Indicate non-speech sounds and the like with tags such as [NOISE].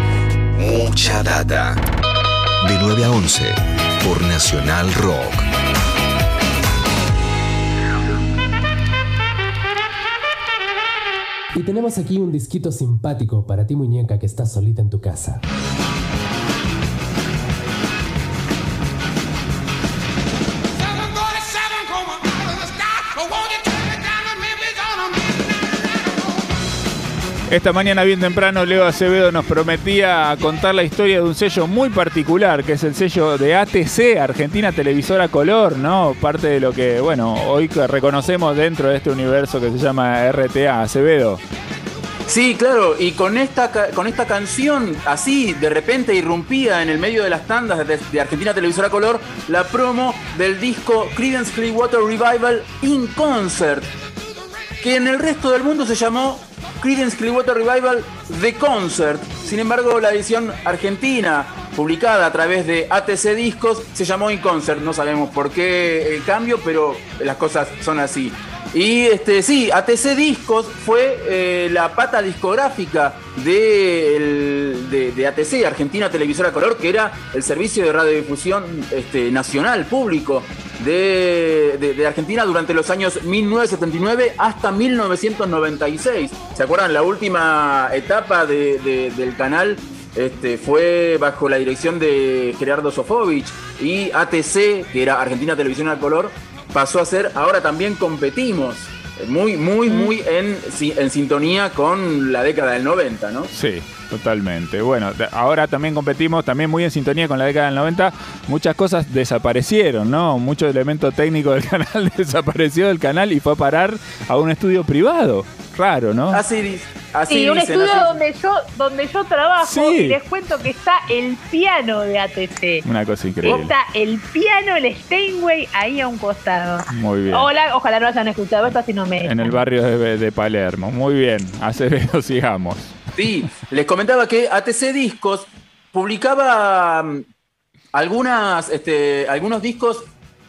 Mucha data. De 9 a 11 por Nacional Rock. Y tenemos aquí un disquito simpático para ti muñeca que estás solita en tu casa. Esta mañana bien temprano Leo Acevedo nos prometía contar la historia de un sello muy particular, que es el sello de ATC, Argentina Televisora Color, ¿no? Parte de lo que, bueno, hoy reconocemos dentro de este universo que se llama RTA, Acevedo. Sí, claro, y con esta, con esta canción, así de repente irrumpía en el medio de las tandas de, Argentina Televisora Color, la promo del disco Creedence Clearwater Revival in Concert, que en el resto del mundo se llamó Creedence Clearwater Revival The Concert. Sin embargo, la edición argentina, publicada a través de ATC Discos, se llamó In Concert. No sabemos por qué el cambio, pero las cosas son así. Y este, sí, ATC Discos fue eh, la pata discográfica de, ATC, Argentina Televisora Color, que era el servicio de radiodifusión este, nacional, público de, Argentina durante los años 1979 hasta 1996. ¿Se acuerdan? La última etapa del canal este, fue bajo la dirección de Gerardo Sofovich y ATC, que era Argentina Televisión al Color, pasó a ser, ahora también competimos muy, muy, muy en, en sintonía con la década del 90, ¿no? Sí, totalmente. Bueno, ahora también competimos, también muy en sintonía con la década del 90. Muchas cosas desaparecieron, ¿no? Mucho elemento técnico del [LAUGHS] canal desapareció del canal y fue a parar a un estudio privado. Raro, ¿no? Así, así Sí, un estudio donde yo, donde yo trabajo y les cuento que está el piano de ATC. Una cosa increíble. Está el piano, el Steinway ahí a un costado. Muy bien. Hola, ojalá no hayan escuchado esto, así no me. En el barrio de, Palermo. Muy bien. Acevedo, [LAUGHS] sigamos. Sí, les comentaba que ATC Discos publicaba mm, algunas, este, algunos discos